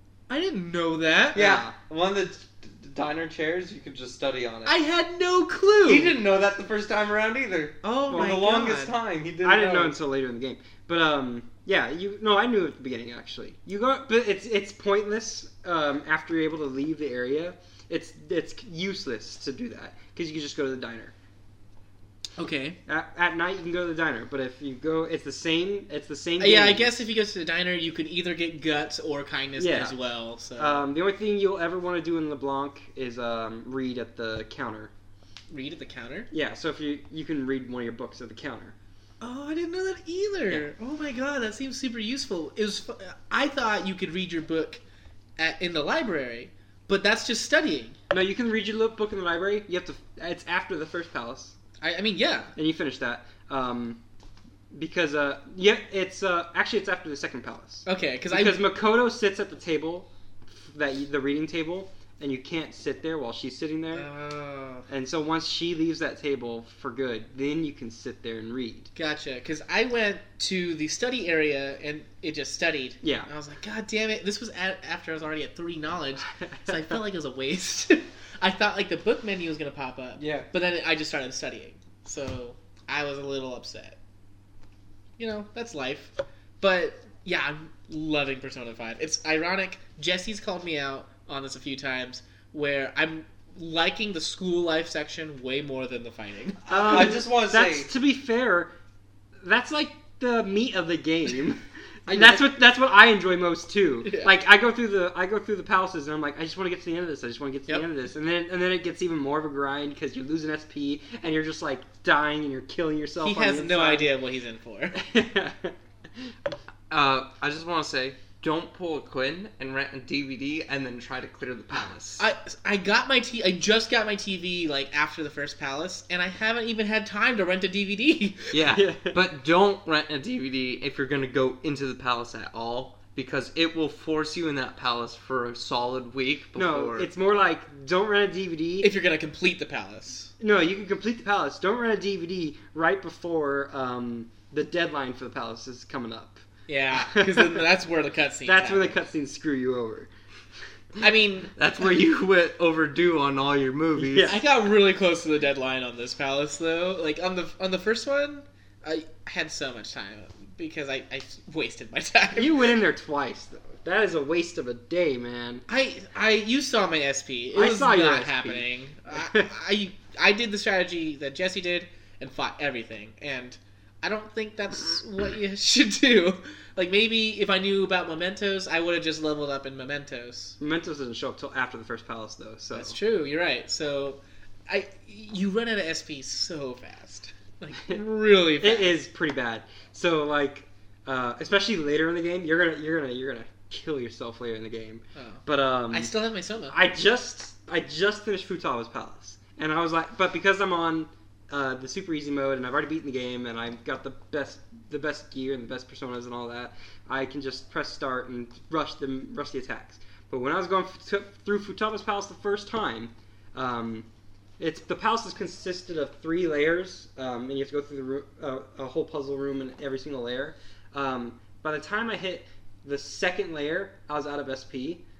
I didn't know that. yeah, one of the d- d- diner chairs. You could just study on it. I had no clue. he didn't know that the first time around either. Oh For my the god. longest time, he didn't. I didn't know until later in the game, but um, yeah, you no, I knew at the beginning actually. You go, but it's it's pointless um, after you're able to leave the area. It's it's useless to do that because you can just go to the diner. Okay. At, at night, you can go to the diner, but if you go, it's the same. It's the same. Yeah, I game. guess if you go to the diner, you could either get guts or kindness Yeah. as well. So Um, the only thing you'll ever want to do in LeBlanc is um, read at the counter. read at the counter. Yeah, so if you you can read one of your books at the counter. Oh, I didn't know that either. Oh my god, that seems super useful. It was. fu- I thought you could read your book at, in the library, but that's just studying. No, you can read your little book in the library. You have to. It's after the first palace, I, I mean, yeah. and you finish that. Um, because uh, yeah, it's uh, actually it's after the second palace. Okay, because I Because Makoto sits at the table, that you, the reading table, and you can't sit there while she's sitting there. Oh, And so once she leaves that table for good, then you can sit there and read. gotcha. Because I went to the study area and it just studied. Yeah. And I was like, God damn it! This was at, after I was already at three knowledge, so I felt like it was a waste. I thought like the book menu was gonna pop up, yeah. but then I just started studying, so I was a little upset. You know, that's life. But yeah, I'm loving Persona Five. It's ironic. Jesse's called me out on this a few times, where I'm liking the school life section way more than the fighting. Um, I just want to that's say, to be fair, that's like the meat of the game. I- And that's what that's what I enjoy most too. Yeah. Like I go through the I go through the palaces and I'm like I just want to get to the end of this. I just want to get to Yep. the end of this. And then and then it gets even more of a grind because you're losing SP and you're just like dying and you're killing yourself. He on the has no inside. idea what he's in for. uh, I just want to say, don't pull a Quinn and rent a DVD and then try to clear the palace. I I got my t I just got my TV like after the first palace, and I haven't even had time to rent a DVD. yeah, Yeah. but don't rent a DVD if you're gonna go into the palace at all because it will force you in that palace for a solid week. no, Before... it's more like don't rent a DVD. if you're gonna complete the palace, No, you can complete the palace. Don't rent a DVD right before um, the deadline for the palace is coming up. yeah, because that's where the cutscene. That's where the cutscenes screw you over. I mean, that's where you went overdue on all your movies. Yeah. I got really close to the deadline on this palace though. Like on the on the first one, I had so much time because I, I wasted my time. You went in there twice, though. That is a waste of a day, man. I, I, you saw my SP. It I was saw not your SP. happening. I, I, I did the strategy that Jesse did and fought everything. And I don't think that's what you should do. Like maybe if I knew about mementos, I would have just leveled up in mementos. Mementos doesn't show up till after the first palace, though. So That's true. You're right. So, I, you run out of SP so fast, like really It fast. is pretty bad. So like, uh, especially later in the game, you're gonna you're gonna you're gonna kill yourself later in the game. Oh. But um, I still have my soma. I just I just finished Futaba's Palace, and I was like, but because I'm on uh, the super easy mode and I've already beaten the game and I've got the best the best gear and the best personas and all that, I can just press start and rush them rush the attacks. But when I was going f- t- through Futaba's Palace the first time, um, it's the palace is consisted of three layers, um, and you have to go through the roo- uh, a whole puzzle room in every single layer. Um, by the time I hit the second layer, I was out of SP,